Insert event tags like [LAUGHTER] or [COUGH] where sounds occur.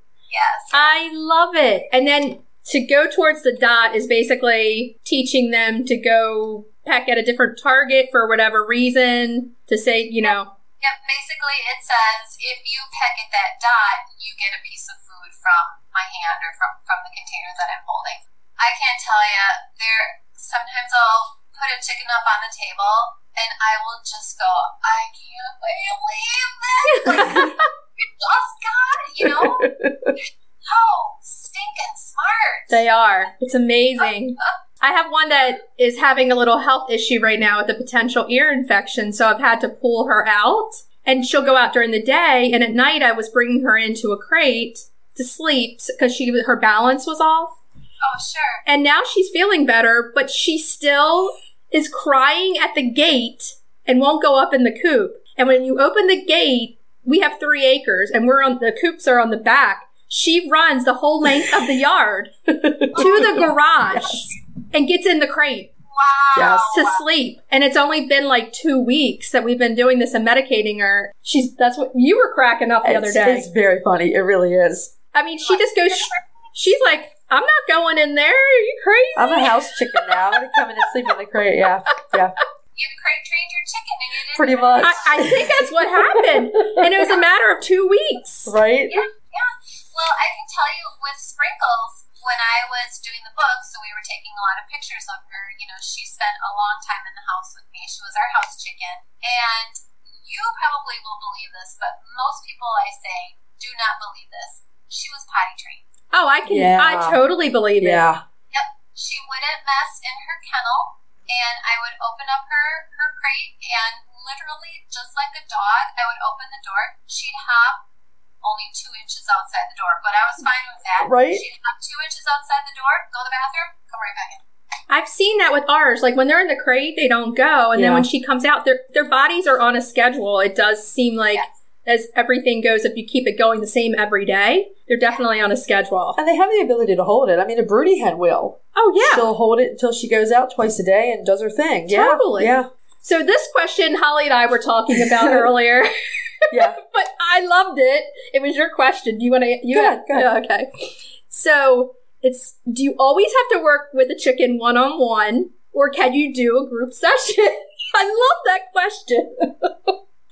yes. I love it. And then to go towards the dot is basically teaching them to go peck at a different target for whatever reason to say, you know, Yep, basically it says if you peck at that dot, you get a piece of food from my hand or from, from the container that I'm holding. I can't tell you, there, sometimes I'll put a chicken up on the table and I will just go, I can't believe [LAUGHS] this! Like, you just got it, you know? How stinking smart! They are. It's amazing. I have one that is having a little health issue right now with a potential ear infection, so I've had to pull her out. And she'll go out during the day, and at night I was bringing her into a crate to sleep because she her balance was off. oh, sure. And now she's feeling better, but she still is crying at the gate and won't go up in the coop. And when you open the gate, we have three acres, and we're on the coops are on the back. She runs the whole length of the yard [LAUGHS] to the garage and gets in the crate Wow. Yes. to sleep. And it's only been like two weeks that we've been doing this and medicating her. She's that's what you were cracking up the other It's- day. It's very funny. It really is. I mean, she just goes. She's like, "I'm not going in there. Are you crazy?" I'm a house chicken now. I'm going to come in and sleep in the crate. Yeah. Yeah. You crate trained your chicken and you didn't Pretty even- much. I, [LAUGHS] I think that's what happened. And it was a matter of two weeks. right? Well, I can tell you with Sprinkles, when I was doing the book, so we were taking a lot of pictures of her. You know, she spent a long time in the house with me. She was our house chicken. And you probably will believe this, but most people I say do not believe this. She was potty trained. Oh, I can, Yeah. I totally believe it. Yeah. She wouldn't mess in her kennel, and I would open up her, her crate, and literally, just like a dog, I would open the door. She'd hop only two inches outside the door, but I was fine with that. Right? She'd hop two inches outside the door, go to the bathroom, come right back in. I've seen that with ours. Like when they're in the crate, they don't go, and then Yeah. when she comes out, their their bodies are on a schedule. It does seem like as everything goes, if you keep it going the same every day, they're definitely on a schedule. And they have the ability to hold it. I mean, a broody hen will. Oh, yeah. She'll hold it until she goes out twice a day and does her thing. Yeah. Totally. Yeah. So this question Holly and I were [LAUGHS] talking about earlier, [LAUGHS] Yeah. but I loved it. It was your question. Do you want to? You Go ahead, go ahead. Yeah, okay. So it's do you always have to work with a chicken one on one, or can you do a group session? [LAUGHS] I love that question.